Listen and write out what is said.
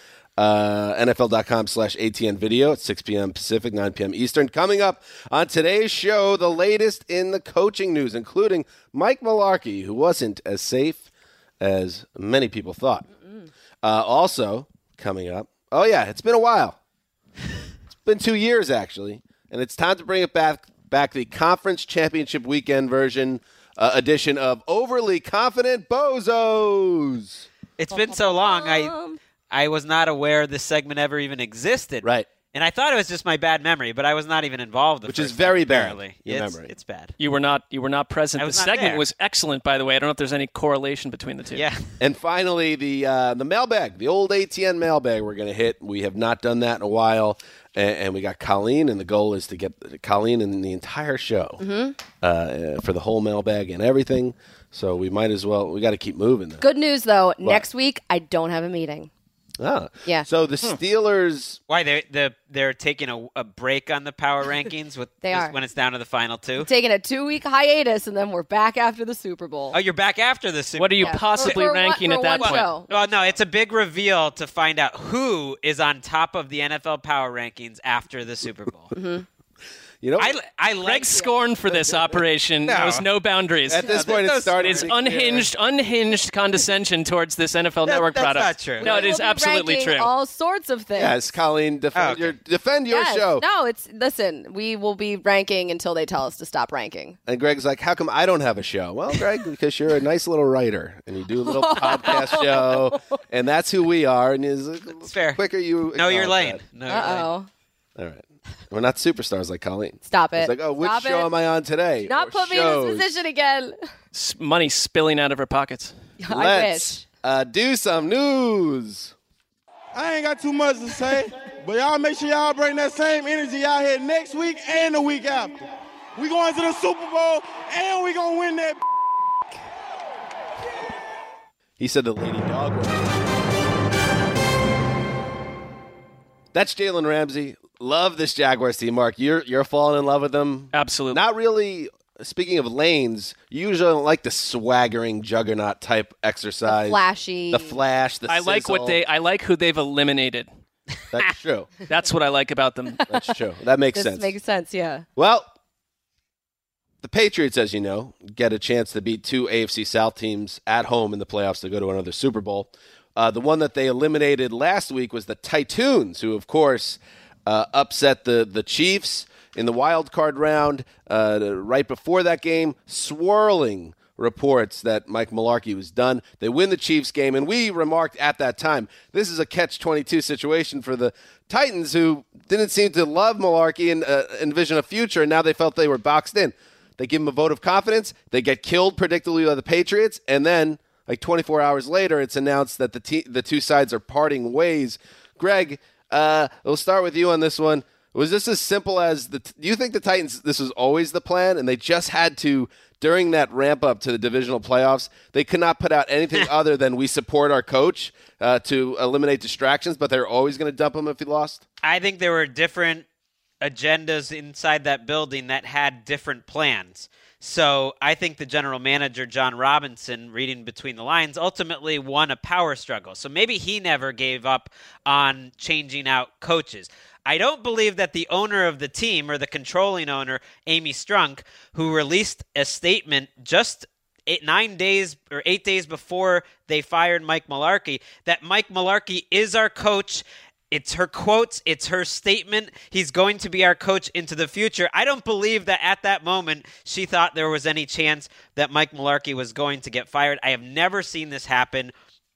Uh, NFL.com slash ATN video at 6 p.m. Pacific, 9 p.m. Eastern. Coming up on today's show, the latest in the coaching news, including Mike Malarkey, who wasn't as safe as many people thought. Uh, also, coming up, oh, yeah, it's been a while been two years actually, and it's time to bring it back back the conference championship weekend version uh, edition of overly confident bozos. It's been so long. I I was not aware this segment ever even existed. Right. And I thought it was just my bad memory, but I was not even involved. The Which is first time, very bad, apparently. your it's, memory. It's bad. You were not you were not present. I The was not segment there. was excellent, by the way. I don't know if there's any correlation between the two. Yeah. And finally, the uh, the mailbag, the old ATN mailbag. We're gonna hit. We have not done that in a while, and, and we got Colleen, and the goal is to get Colleen in the entire show uh, uh, for the whole mailbag and everything. So we might as well. We got to keep moving. Though. Good news though. Next week, I don't have a meeting. Ah. Yeah. So the Steelers. Why they the they're taking a, a break on the power rankings with They just are. when it's down to the final two. Taking a two-week hiatus, and then we're back after the Super Bowl. Oh, you're back after the Super What are you Yeah. possibly For- for one- ranking for at that one point? show. Well, no, it's a big reveal to find out who is on top of the NFL power rankings after the Super Bowl. You know, I I like Greg's scorn for this operation knows no boundaries. at this point, it's those- starting. It's to be clear. unhinged, unhinged condescension towards this NFL Network that's product. not true. No, it We is will be absolutely ranking true. All sorts of things. Yes, Colleen, defend Oh, okay. your defend your Yes. show. No, it's listen. We will be ranking until they tell us to stop ranking. And Greg's like, "How come I don't have a show?" Well, Greg, because you're a nice little writer and you do a little podcast show, and that's who we are. And is uh, fair. quicker you know your acknowledge lane. Know your Uh oh. that. All right, We're not superstars like Colleen. Stop it. It's like, oh, which Stop show it. am I on today? Not Or put me shows. in this position again. S- money spilling out of her pockets. I Let's wish. uh, do some news. I ain't got too much to say, but y'all make sure y'all bring that same energy out here next week and the week after. We going to the Super Bowl and we gonna win that. He said the lady dog. That's Jalen Ramsey. Love this Jaguars team, Mark. You're you're falling in love with them. Absolutely. Not really. Speaking of lanes, you usually don't like the swaggering juggernaut type exercise. Flashy. The flash. The I like what sizzle. they. I like who they've eliminated. That's true. That's what I like about them. That's true. That makes This sense. makes sense. Yeah. Well, the Patriots, as you know, get a chance to beat two AFC South teams at home in the playoffs to go to another Super Bowl. Uh, the one that they eliminated last week was the Titans, who, of course, uh, upset the, the Chiefs in the wild card round. Uh, right before that game, swirling reports that Mike Malarkey was done. They win the Chiefs game, and we remarked at that time this is a catch 22 situation for the Titans, who didn't seem to love Malarkey and uh, envision a future, and now they felt they were boxed in. They give him a vote of confidence, they get killed predictably by the Patriots, and then, like 24 hours later, it's announced that the, te- the two sides are parting ways. Greg, uh, we'll start with you on this one. Was this as simple as the? Do you think the Titans? This was always the plan, and they just had to during that ramp up to the divisional playoffs. They could not put out anything other than we support our coach uh, to eliminate distractions, but they're always going to dump him if he lost. I think there were different agendas inside that building that had different plans. So I think the general manager, John Robinson, reading between the lines, ultimately won a power struggle. So maybe he never gave up on changing out coaches. I don't believe that the owner of the team or the controlling owner, Amy Strunk, who released a statement just eight, nine days or eight days before they fired Mike Malarkey, that Mike Malarkey is our coach. It's her quotes, it's her statement. He's going to be our coach into the future. I don't believe that at that moment she thought there was any chance that Mike Malarkey was going to get fired. I have never seen this happen